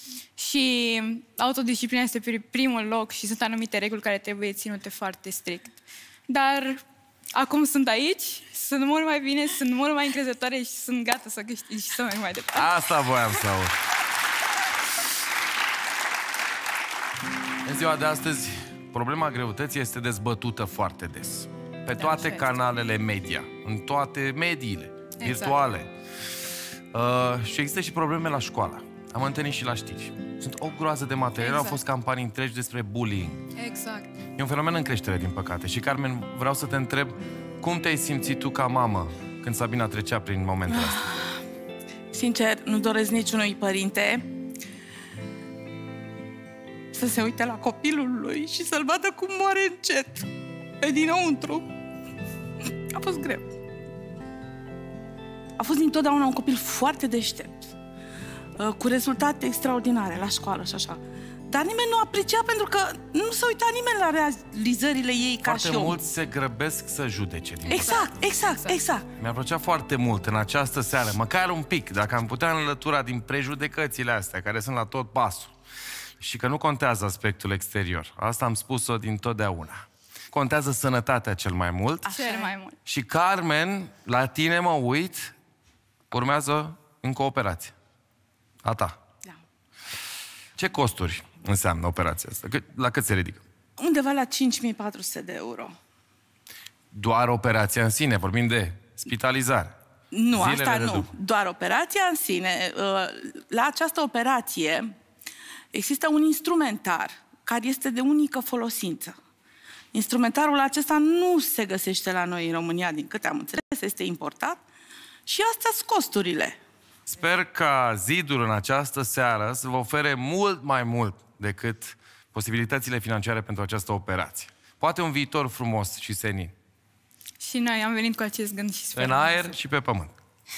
și autodisciplina este pe primul loc și sunt anumite reguli care trebuie ținute foarte strict. Dar acum sunt aici, sunt mult mai bine, sunt mult mai încrezătoare și sunt gata să câștig și să merg mai departe. Asta voiam să aud. În ziua de astăzi problema greutății este dezbătută foarte des. Pe Da, toate așa este. canalele media, în toate mediile Exact. virtuale. Uh, și există și probleme la școală. Am întâlnit și la știri. Sunt o groază de materiale, Exact. au fost campanii întregi despre bullying. Exact. E un fenomen în creștere, din păcate. Și, Carmen, vreau să te întreb, cum te-ai simțit tu ca mamă când Sabina trecea prin momentele astea? Sincer, nu doresc niciunui părinte să se uite la copilul lui și să-l vadă cum moare încet pe dinăuntru. A fost greu. A fost dintotdeauna un copil foarte deștept, uh, cu rezultate extraordinare la școală și așa. Dar nimeni nu aprecia pentru că nu se uita nimeni la realizările ei ca Foarte și om. mulți se grăbesc să judece. Din Exact, exact, exact. Mi-ar plăcea foarte mult în această seară, măcar un pic, dacă am putea înlătura din prejudecățile astea, care sunt la tot pasul. Și că nu contează aspectul exterior. Asta am spus-o din totdeauna. Contează sănătatea cel mai mult. Cel mai mult. Și Carmen, la tine mă uit, urmează încă o operație. A ta. Da. Ce costuri înseamnă operația asta? Cât, la cât se ridică? Undeva la 5400 de euro. Doar operația în sine, vorbim de spitalizare. Nu, Zilele asta de nu. după. Doar operația în sine. Uh, La această operație există un instrumentar care este de unică folosință. Instrumentarul acesta nu se găsește la noi în România, din câte am înțeles, este importat și astea sunt costurile. Sper ca zidul în această seară să vă ofere mult mai mult decât posibilitățile financiare pentru această operație. Poate un viitor frumos și senin. Și noi am venit cu acest gând și sperăm. În aer și pe pământ.